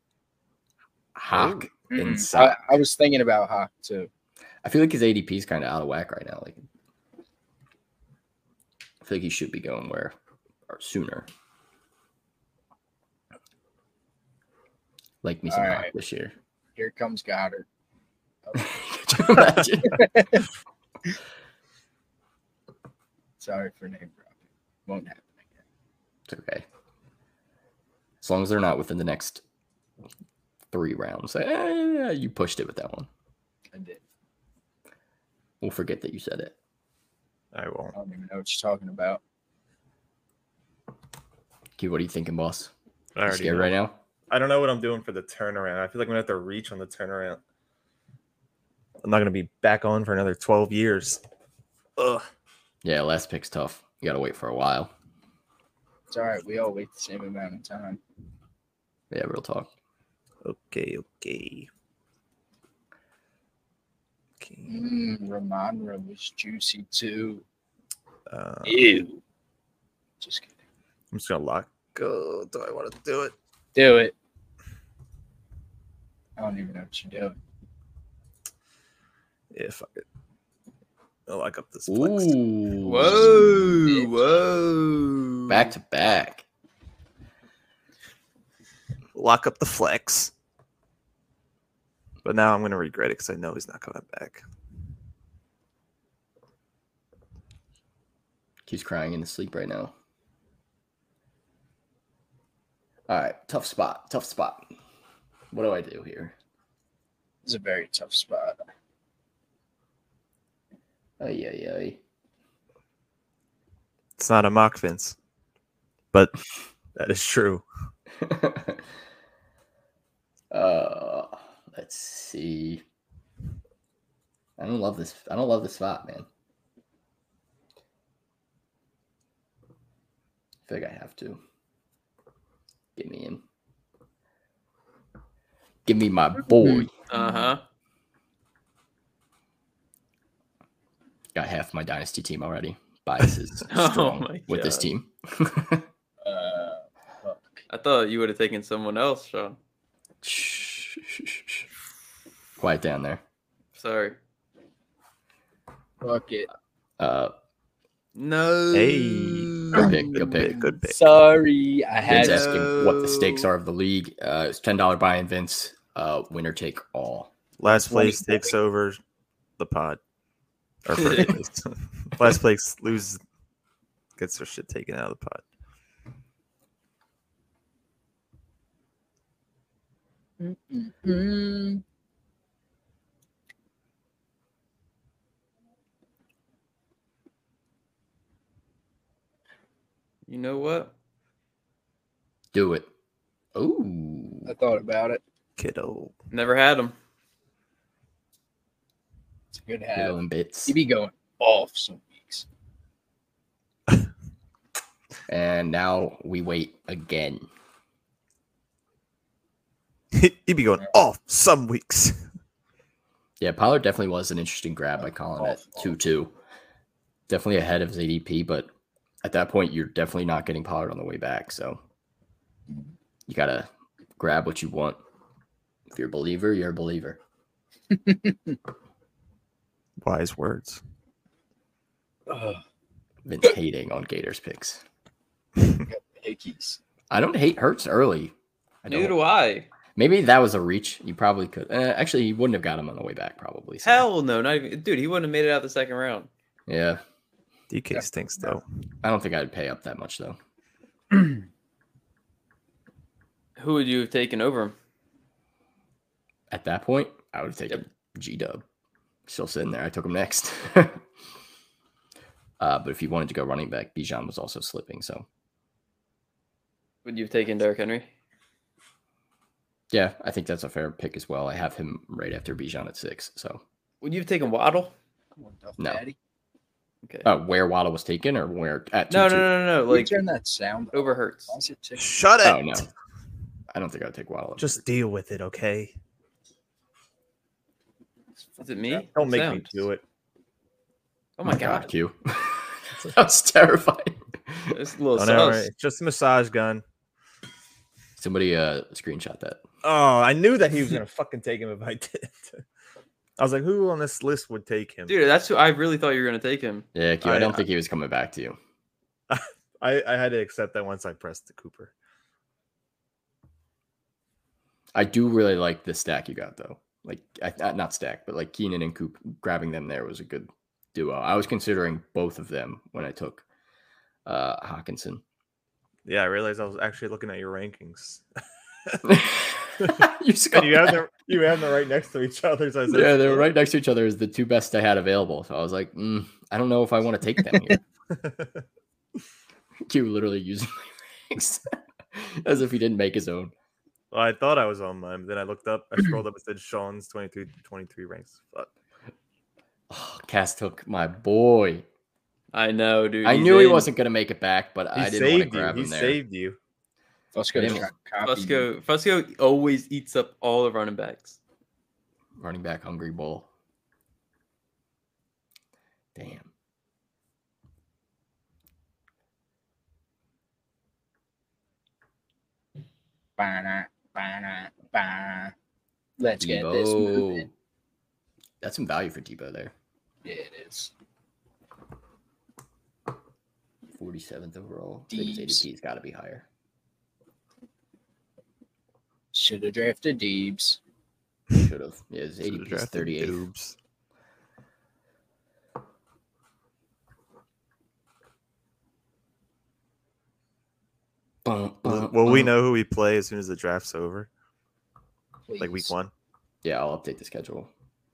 Oh. Hawk Mm-mm. inside. Mm. I, I was thinking about Hawk too. I feel like his ADP is kind of out of whack right now. Like, I feel like he should be going where or sooner. Like me some All Hawk right. this year. Here comes Goddard. Could you imagine? Sorry for name dropping. Won't happen again. It's okay. As long as they're not within the next three rounds. Eh, you pushed it with that one. I did. We'll forget that you said it. I won't. I don't even know what you're talking about. Q, what are you thinking, boss? I You already scared know. right now? I don't know what I'm doing for the turnaround. I feel like I'm gonna have to reach on the turnaround. I'm not gonna be back on for another 12 years. Ugh. Yeah, last pick's tough. You gotta wait for a while. It's all right. We all wait the same amount of time. Yeah, real talk. Okay, okay. Okay. Mm, Ramondre was juicy too. Uh, Ew. Just kidding. I'm just gonna lock. Go. do I want to do it? Do it. I don't even know what you're doing. If I could. I'll lock up this flex. Ooh. Whoa. Whoa. Back to back. Lock up the flex. But now I'm gonna regret it because I know he's not coming back. Q's crying in his sleep right now. All right, tough spot. Tough spot. What do I do here? It's a very tough spot. Oh yeah, yeah. It's not a mock Vince, but that is true. uh, let's see. I don't love this. I don't love this spot, man. I feel like I have to. Get me in. Give me my boy. Uh huh. Got half my dynasty team already. Bias is Oh strong my with this God. team. Uh, I thought you would have taken someone else, Sean. Shh, shh, shh, shh. Quiet down there. Sorry. fuck it. Uh, No. Hey. Good pick, good pick. Good pick. Sorry, I Vince had. Yes. asking what the stakes No. are of the league. Uh, it's ten dollar buy-in, Vince. Uh, winner take all. Last Twenty place takes over the pod. Or first place. Last place loses, gets their shit taken out of the pod. Mm, You know what? Do it. Ooh, I thought about it. Kiddo. Never had him. It's a good Kittle have. and bits. He be going off some weeks. And now we wait again. He'd be going off some weeks. Yeah, Pollard definitely was an interesting grab by Colin at two two. Definitely ahead of his ADP, but at that point you're definitely not getting Pollard on the way back. So you gotta grab what you want. If you're a believer, you're a believer. Wise words. Ugh, Vince hating on Gators picks. hickeys. I don't hate Hurts early. I Neither don't. do I. Maybe that was a reach. You probably could. Uh, actually, you wouldn't have got him on the way back, probably. so- Hell no, not even dude, he wouldn't have made it out the second round. Yeah. DK Yeah. stinks, though. I don't think I'd pay up that much, though. Who would you have taken over him? At that point, I would have taken G Dub. Still sitting there. I took him next. Uh, but if you wanted to go running back, Bijan was also slipping. So Would you have taken Derrick Henry? yeah, I think that's a fair pick as well. I have him right after Bijan at six. So Would you have taken Waddle? What the No. fatty? Okay. uh, where Waddle was taken or where at no, no, 2-2? no, no, no. Can you Like turn that sound off? over Hurts. Why is it tick- Shut Oh no, I don't think I'd take Waddle. over Just Brees. deal with it, okay? Is it me? Don't make Sound. me do it. Oh my god. Q. That's terrifying. It's a little Oh, sus. no, right. It's Just a massage gun. Somebody uh screenshot that. Oh, I knew that he was gonna fucking take him if I did. I was like, who on this list would take him? Dude, that's who I really thought you were gonna take him. Yeah, Q. I, I- don't I- think he was coming back to you. I, I had to accept that once I pressed the Cooper. I do really like the stack you got though. Like I, I- not stack, but like Keenan and Coop grabbing them there was a good duo. I was considering both of them when I took uh Hawkinson. Yeah, I realized I was actually looking at your rankings. you And you have that. them you have them right next to each other. So I said, yeah, they were right next to each other as the two best I had available. So I was like, mm, I don't know if I want to take them here. Q literally using my ranks as if he didn't make his own. Well, I thought I was on mine, but then I looked up, I scrolled up, it said Sean's 22 23 ranks. Fuck. Oh, Cass took my boy. I know, dude. I he's knew he in. wasn't going to make it back, but I didn't want to saved grab you. him he there. saved you. Fusco Damn just it. got copied. Fusco Fusco always eats up all the running backs. Running back, hungry bull. Damn. Ba-na, ba-na, ba-na. Let's get this Debo. moving. That's some value for Debo there. Yeah, it is. 47th overall. I think his Deeps. ADP's got to be higher. Should have drafted Deebs. Should have. Yeah, his Should've ADP's drafted 38th. Doobes. Bum, Will bum, will we bum. know who we play as soon as the draft's over? Please. Like week one? Yeah, I'll update the schedule.